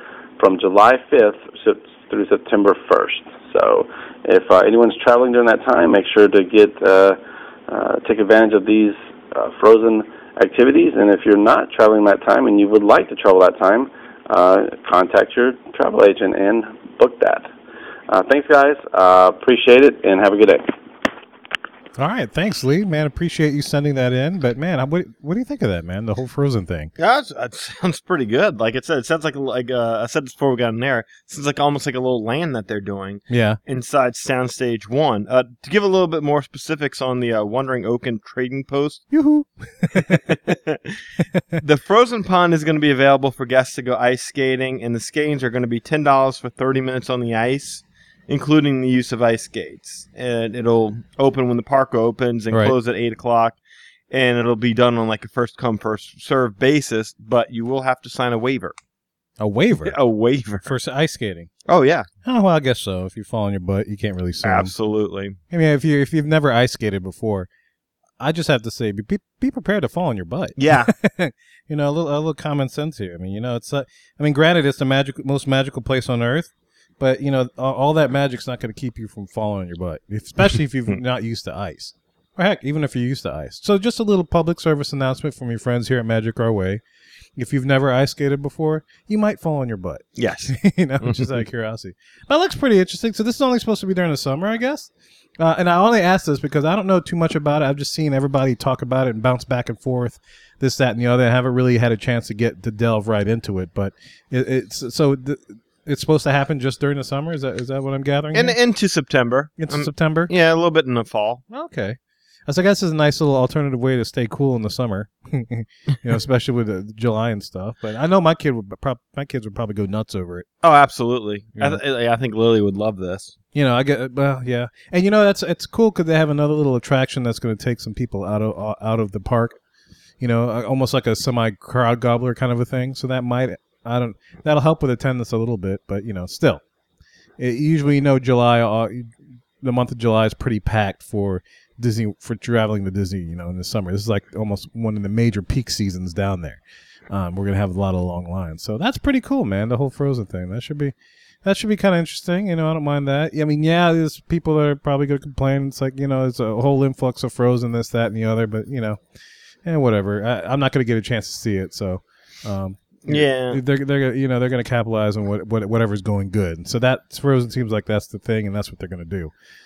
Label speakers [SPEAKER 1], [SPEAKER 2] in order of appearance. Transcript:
[SPEAKER 1] from July 5th se- through September 1st. So if uh, anyone's traveling during that time, make sure to get uh, uh, take advantage of these uh, Frozen activities. And if you're not traveling that time and you would like to travel that time, uh, contact your travel agent and book that. Uh, thanks, guys. Uh, appreciate it, and have a good day.
[SPEAKER 2] All right, thanks, Lee. Man, appreciate you sending that in. But man, I- what what do you think of that, man? The whole Frozen thing.
[SPEAKER 3] Yeah, it's- it sounds pretty good. Like I said, it sounds like like uh, I said this before we got in there. It sounds like almost like a little land that they're doing
[SPEAKER 2] Yeah,
[SPEAKER 3] inside Soundstage One. Uh, to give a little bit more specifics on the uh, Wandering Oak and Trading Post,
[SPEAKER 2] yoo-hoo.
[SPEAKER 3] the frozen pond is going to be available for guests to go ice skating, and the skatings are going to be ten dollars for thirty minutes on the ice, including the use of ice skates. And it'll open when the park opens and
[SPEAKER 2] Right.
[SPEAKER 3] close at eight o'clock. And it'll be done on like a first come first serve basis, but you will have to sign a waiver.
[SPEAKER 2] A waiver
[SPEAKER 3] A waiver.
[SPEAKER 2] for s- ice skating.
[SPEAKER 3] Oh yeah,
[SPEAKER 2] Oh well, I guess so. If you fall on your butt, you can't really sue. 'em.
[SPEAKER 3] absolutely.
[SPEAKER 2] I mean, if you if you've never ice skated before, I just have to say, be be- be prepared to fall on your butt.
[SPEAKER 3] Yeah,
[SPEAKER 2] you know, a little, a little common sense here. I mean, you know, it's uh, I mean, granted, it's the magic, most magical place on earth, but you know, all, all that magic's not going to keep you from falling on your butt, especially if you're not used to ice. Or heck, even if you're used to ice. So, just a little public service announcement from your friends here at Magic Our Way. If you've never ice skated before, you might fall on your butt.
[SPEAKER 3] yes.
[SPEAKER 2] you know, just out of curiosity. But it looks pretty interesting. So this is only supposed to be during the summer, I guess. Uh, and I only asked this because I don't know too much about it. I've just seen everybody talk about it and bounce back and forth, this, that, and the other. I haven't really had a chance to get to delve right into it. But it, it's so th- it's supposed to happen just during the summer. Is that is that what I'm gathering?
[SPEAKER 3] And
[SPEAKER 2] here?
[SPEAKER 3] into September.
[SPEAKER 2] it's
[SPEAKER 3] Um,
[SPEAKER 2] September.
[SPEAKER 3] yeah, a little bit in the fall.
[SPEAKER 2] Okay. Uh, So I guess it's a nice little alternative way to stay cool in the summer, you know, especially with uh, July and stuff. But I know my kid would prob- my kids would probably go nuts over it.
[SPEAKER 3] Oh, absolutely. I, th- I think Lily would love this.
[SPEAKER 2] You know, I get well, yeah, and you know that's it's cool because they have another little attraction that's going to take some people out of uh, out of the park. You know, uh, almost like a semi crowd gobbler kind of a thing. So that might I don't that'll help with attendance a little bit, but you know, still, it, usually you know July, uh, the month of July is pretty packed for Disney for traveling to Disney. You know, in the summer, this is like almost one of the major peak seasons down there. Um, we're gonna have a lot of long lines, so that's pretty cool, man. The whole Frozen thing that should be that should be kind of interesting. You know, I don't mind that. I mean, yeah, there's people that are probably going to complain. It's like, you know, it's a whole influx of Frozen, this, that, and the other. But, you know, and whatever. I, I'm not going to get a chance to see it. So, um,
[SPEAKER 3] Yeah.
[SPEAKER 2] they're, they're you know they're going to capitalize on what, what whatever's going good. And so that Frozen seems like that's the thing, and that's what they're going to do.